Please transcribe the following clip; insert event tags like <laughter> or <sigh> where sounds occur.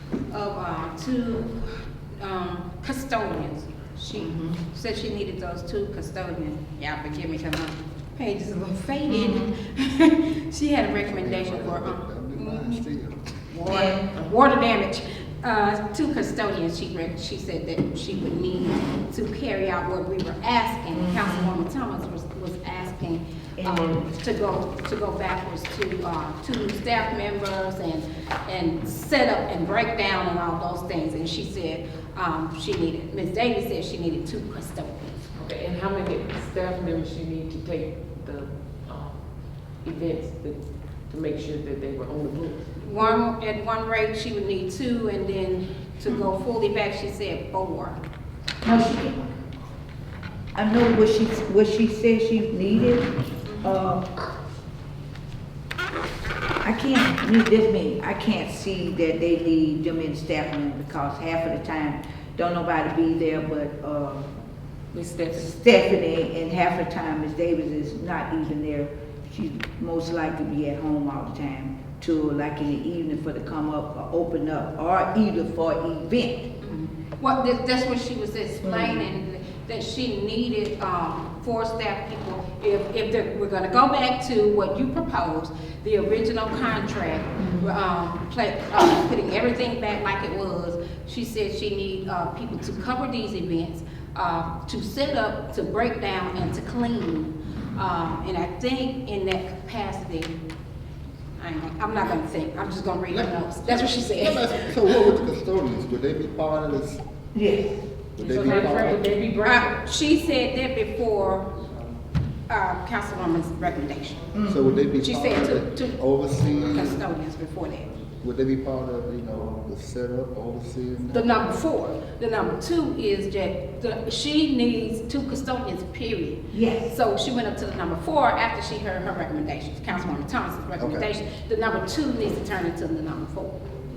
of, um, two, um, custodians. She said she needed those two custodians. Y'all forgive me, cause my page is a little faded. <laughs> She had a recommendation for, um, mhm. water, water damage. Uh, two custodians, she, rec- she said that she would need to carry out what we were asking. Councilwoman Thomas was, was asking, um, to go, to go backwards to, uh, two staff members and, and set up and break down and all those things. And she said, um, she needed, Ms. Davis said she needed two custodians. Okay, and how many staff members you need to take the, um, events that, to make sure that they were on the books? One, at one rate, she would need two, and then to go fully back, she said four. no, she, I know what she, what she said she needed, uh, I can't, need this many, I can't see that they need them in staff room because half of the time, don't nobody be there but, uh, Ms. Stephanie? Stephanie, and half the time Ms. Davis is not even there. She most likely be at home all the time till like in the evening for to come up or open up or either for event. Well, that, that's what she was explaining, that she needed, um, four staff people. If, if they're, we're gonna go back to what you proposed, the original contract, um, pla- uh, putting everything back like it was. She said she need, uh, people to cover these events, uh, to set up, to break down, and to clean. Um, and I think in that capacity, I ain't, gonna- I'm not gonna think, I'm just gonna read the notes. That's what she said. So what would the custodians, would they be part of this? Yes. Would they So be they, part break- of? they be breaking? Uh, She said that before, uh, Councilwoman's recommendation, So would they be She part said of to- the to- overseeing? custodians before that. Would they be part of, you know, the setup, overseeing? The number four, the number two is that the, she needs two custodians, period. Yes. So she went up to the number four after she heard her recommendations, Councilwoman Thomas's recommendation. The number two needs to turn into the number four.